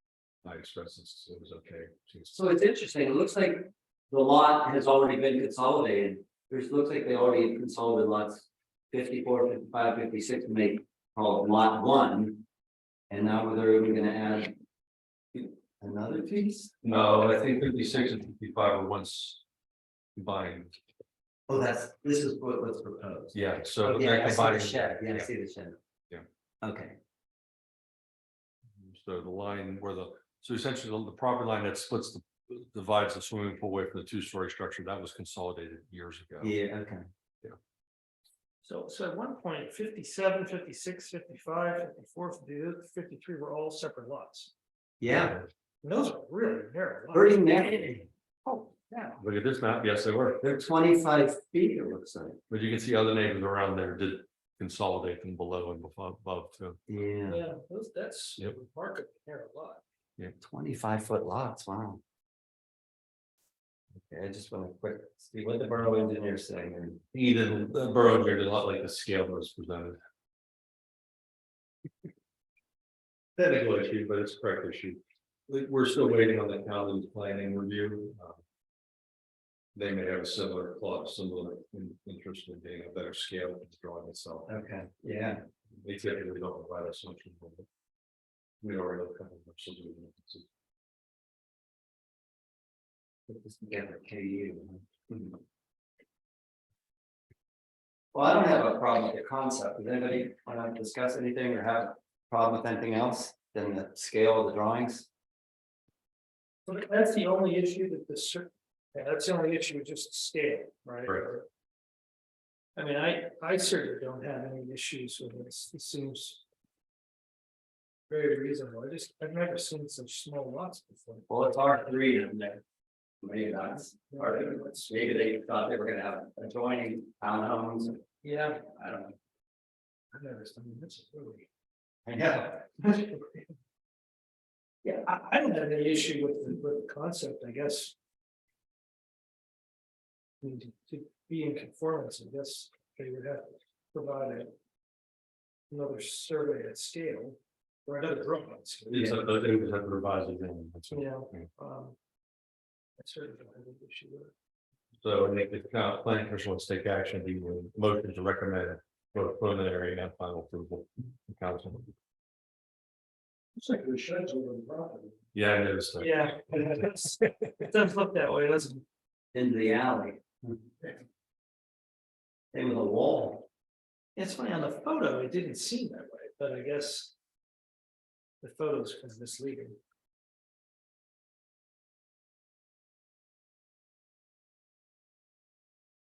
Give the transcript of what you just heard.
I expressed this, it was okay. She's- So it's interesting, it looks like the lot has already been consolidated, there's, looks like they already consolidated lots. 54, 55, 56, and they call it lot one. And now they're even gonna add. Another piece? No, I think fifty-six and fifty-five are once combined, Oh, that's, this is what was proposed. yeah, so. Oh, Yeah, they're I see the combining- shed, yeah, I yeah. see the shed. Yeah. Okay, So the line where the, so essentially the- the property line that splits the, divides the swimming pool away from the two-story structure, that was consolidated years ago. yeah, okay. So, so at one point, 57, 56, 55, 54, 52, 53 were all separate lots. Yeah, And those are really narrow. lots. pretty narrow. Oh, yeah. Look at this map, yes, they were, They're twenty-five feet, it looks like. but you can see other neighbors around there did consolidate them below and above, above too. Yeah, Yeah, those, that's Yep. remarkably narrow lot. twenty-five foot lots, wow. Okay, I just want to quick, see what the borough engineer saying and He did, the borough engineer did a lot like the scale that was presented. Technical issue, but it's a correct issue. We- We're still waiting on the county's planning review. Um, They may have a similar plot, similar in- interest in being a better scale of the drawing itself. Okay, yeah, They typically don't provide us much. info, but We already have kind of much to do. put this together, KU. huh? Well, I don't have a problem with the concept. Does anybody want to discuss anything or have a problem with anything else than the scale of the drawings? But that's the only issue that the cer- yeah, that's the only issue, just scale, right? Right. I mean, I, I certainly don't have any issues with this, it seems. Very reasonable, I just, I've never seen such small lots before. Well, it's R three in there. Maybe that's, or maybe they thought they were gonna have adjoining townhomes. Yeah. I don't know. I've never, I mean, that's really. I know. Yeah, I, I don't have any issue with, the- with the concept, I guess. I mean, to- to be in conformance, I guess they would have to provide a. Another survey at scale, or another drawing. at scale, It's a, they would have to revise it then, that's all. You know, Yeah. um. I certainly don't have an issue with it. So I think the uh, planning commission wants to take action, the motion to recommend both preliminary and final approval. to Council. It's like the sheds over the property. Yeah, I noticed that. Yeah. It does look that way, doesn't it? into the alley. They were the wall. It's funny, on the photo, it didn't seem that way, but I guess. The photo's kind of misleading.